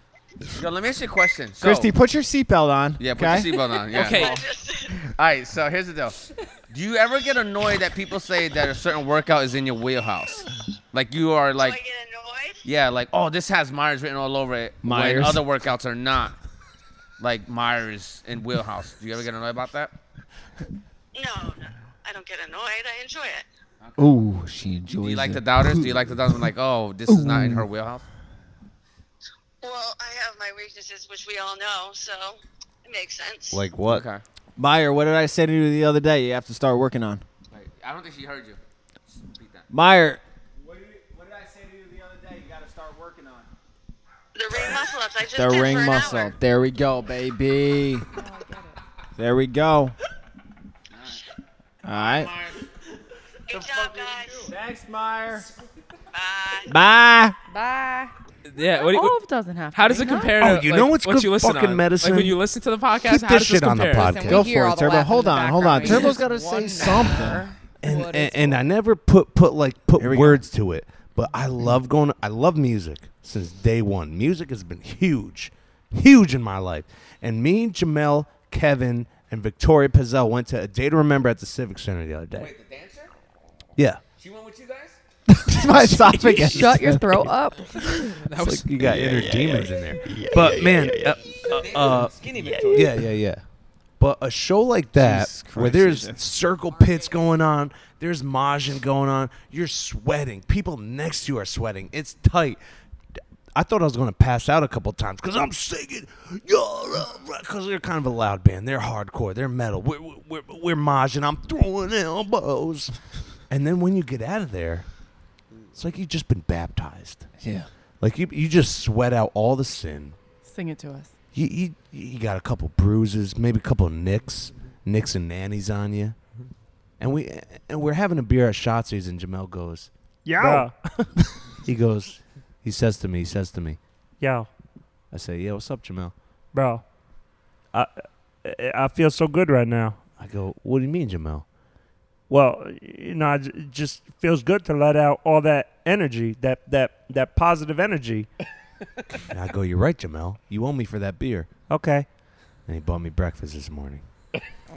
Yo, let me ask you a question. So, Christy, put your seatbelt on. Yeah, put okay? your seatbelt on. Yeah. Okay. All right, so here's the deal. Do you ever get annoyed that people say that a certain workout is in your wheelhouse? Like you are like. Do I get annoyed? Yeah, like oh, this has Myers written all over it. Myers. When other workouts are not. Like Myers and wheelhouse. Do you ever get annoyed about that? No, no, I don't get annoyed. I enjoy it. Ooh, she enjoys. Do you like the doubters? Do you like the doubters? I'm like, oh, this is not in her Ooh. wheelhouse. Well, I have my weaknesses, which we all know, so it makes sense. Like what? Okay. Meyer, what did I say to you the other day? You have to start working on. Like, I don't think she heard you. Repeat that. Meyer. The ring muscle ups. I just The did for ring an muscle. hour. There we go, baby. there we go. All right. Good job, guys. Thanks, Meyer. Bye. Bye. Bye. Yeah. What do you, Olive doesn't have. How to does be, it huh? compare? Oh, to, you like, know what's what good you listen fucking on? medicine? Like when you listen to the podcast, Keep how this does shit this on the compare? podcast. Go for it, Turbo. Hold on, hold on. background. Turbo's got to Just say something. and and, and I never put put like put words to it, but I love going. I love music since day one. Music has been huge, huge in my life. And me, Jamel, Kevin, and Victoria Pizzell went to a day to remember at the Civic Center the other day. Wait, the dancer? Yeah. She went with you guys? It's my esophagus. Shut your throat up. That was you got inner demons in there. yeah, but yeah, man, yeah, uh, yeah. uh, uh, Skinny Victoria. yeah, yeah, yeah. But a show like that, Jesus where Christ, there's Jesus. circle pits going on, there's mahjong going on, you're sweating. People next to you are sweating. It's tight. I thought I was going to pass out a couple times because I'm singing. Because they're kind of a loud band. They're hardcore. They're metal. We're, we're, we're, we're mahjong. I'm throwing elbows. And then when you get out of there, it's like you've just been baptized. Yeah. Like you, you just sweat out all the sin. Sing it to us. You, you, you got a couple bruises, maybe a couple nicks, nicks and nannies on you. And we and we're having a beer at Shotzi's, and Jamel goes, Yo. "Bro." he goes, he says to me, he says to me, Yo. I say, "Yeah, what's up, Jamel?" Bro, I I- I feel so good right now. I go, "What do you mean, Jamel?" Well, you know, I j- it just feels good to let out all that energy, that that that positive energy. And I go, "You're right, Jamel. You owe me for that beer." Okay. And he bought me breakfast this morning.